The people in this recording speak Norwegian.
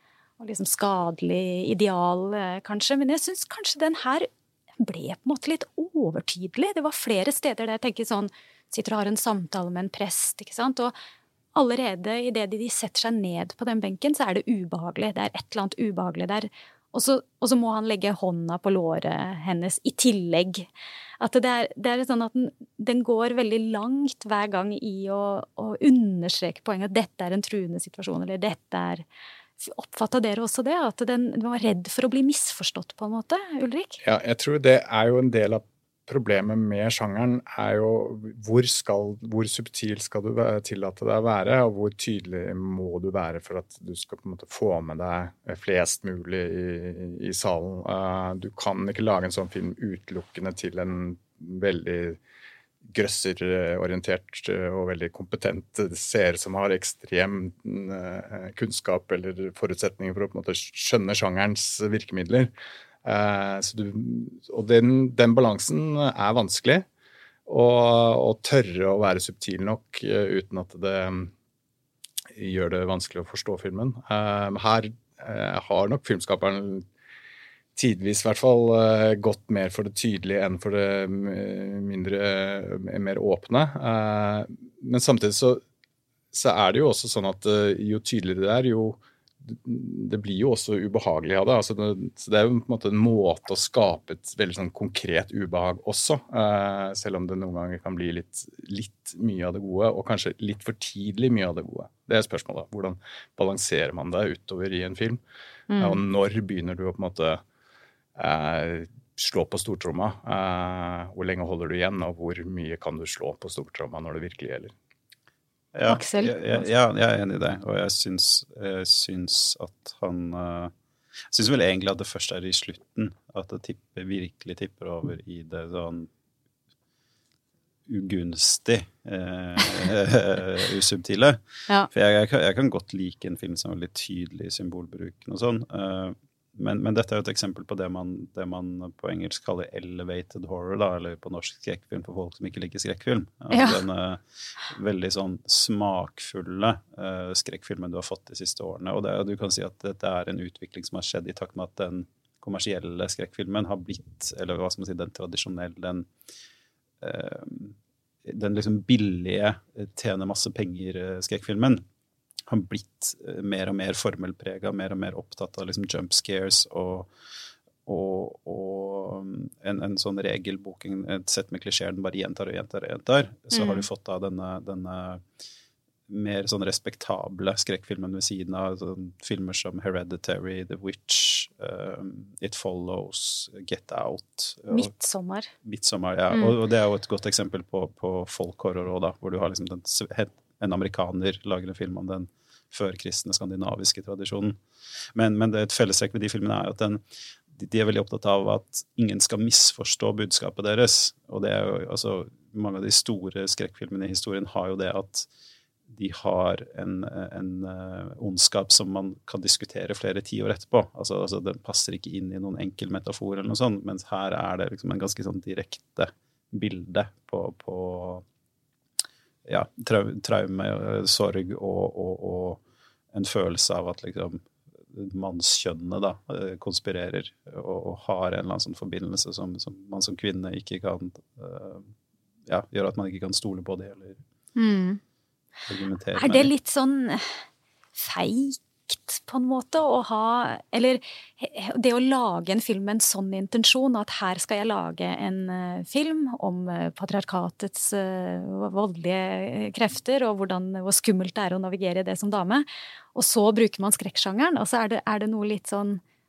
og liksom skadelig ideal, eh, kanskje. Men jeg syns kanskje den her ble på en måte litt overtydelig. Det var flere steder der jeg tenker sånn Sitter og har en samtale med en prest, ikke sant. Og allerede idet de setter seg ned på den benken, så er det ubehagelig. Det er et eller annet ubehagelig der. Og så, og så må han legge hånda på låret hennes i tillegg. At det er, det er sånn at den, den, går veldig langt hver gang i å, å understreke poenget at dette er en truende situasjon, eller dette er Oppfatta dere også det? At den, den, var redd for å bli misforstått, på en måte? Ulrik? Ja, jeg tror det er jo en del av problemet med sjangeren, er jo hvor, skal, hvor subtil skal du tillate deg å være, og hvor tydelig må du være for at du skal på en måte få med deg flest mulig i, i salen. Uh, du kan ikke lage en sånn film utelukkende til en veldig grøsserorientert eh, og veldig kompetent seer som har ekstrem eh, kunnskap eller forutsetninger for å på en måte skjønne sjangerens virkemidler. Eh, du, og den, den, balansen er vanskelig. Å tørre å være subtil nok uten at det gjør det vanskelig å forstå filmen. Her har nok filmskaperen tidvis hvert fall gått mer for det tydelige enn for det mindre, mer åpne. Men samtidig så, så, er det jo også sånn at jo tydeligere det er, jo det blir jo også ubehagelig av det. Altså det. Så det er jo på en måte en måte å skape et veldig sånn konkret ubehag også. selv om det noen ganger kan bli litt, litt, mye av det gode, og kanskje litt for tidlig mye av det gode. Det er spørsmålet. Hvordan balanserer man det utover i en film? Mm. og når begynner du å på en måte eh, slå på stortromma. Eh, hvor lenge holder du igjen, og hvor mye kan du slå på stortromma når det virkelig gjelder? Ja, Aksel? Ja, ja, jeg er enig i det, og jeg syns, jeg syns at han uh, Jeg syns vel egentlig at det først er i slutten at det tipper, virkelig tipper over i det sånn ugunstig, eh, usubtile. Ja. For jeg, jeg, kan, jeg, kan, godt like en film som er litt tydelig i symbolbruken og sånn. Eh, men, men, dette er jo et eksempel på det man, det man, på engelsk kaller elevated horror, da, eller på norsk skrekkfilm for folk som ikke liker skrekkfilm. Altså ja. Denne veldig sånn smakfulle uh, skrekkfilmen du har fått de siste årene. Og det, du kan si at dette er en utvikling som har skjedd i takt med at den kommersielle skrekkfilmen har blitt, eller hva skal man si, den tradisjonelle, den uh, den liksom billige, tjener masse penger-skrekkfilmen har blitt eh, mer og mer formelprega, mer og mer opptatt av liksom jump scares og, og, og um, en, en, sånn regelboking, et sett med klisjeer den bare gjentar og gjentar og gjentar, så mm. har du fått da denne, denne mer sånn respektable skrekkfilmen ved siden av sånn, filmer som Hereditary, The Witch, um, It Follows, Get Out. Midtsommer. Midtsommer, ja. Mm. Og, og, det er jo et godt eksempel på, på folk-horror òg, hvor du har liksom den en amerikaner lager en film om den førkristne skandinaviske tradisjonen. Men, men et fellestrekk med de filmene er at den, de er veldig opptatt av at ingen skal misforstå budskapet deres. Og det er jo, altså, mange av de store skrekkfilmene i historien har jo det at de har en, en uh, ondskap som man kan diskutere flere tiår etterpå. Altså, altså, Den passer ikke inn i noen enkel metafor, eller noe sånt, mens her er det liksom en ganske sånn direkte bilde på, på ja, traume, sorg og, og, og, en følelse av at liksom mannskjønnet da, eh, konspirerer og, og, har en eller annen sånn forbindelse som, som, man som kvinne ikke kan uh, ja, gjøre at man ikke kan stole på det eller mm. argumentere med. Er det litt sånn feigt på en måte å ha Eller det å lage en film med en sånn intensjon, at her skal jeg lage en uh, film om uh, patriarkatets uh, voldelige krefter, og hvordan, hvor skummelt det er å navigere i det som dame. Og så bruker man skrekksjangeren, og så er det, er det noe litt sånn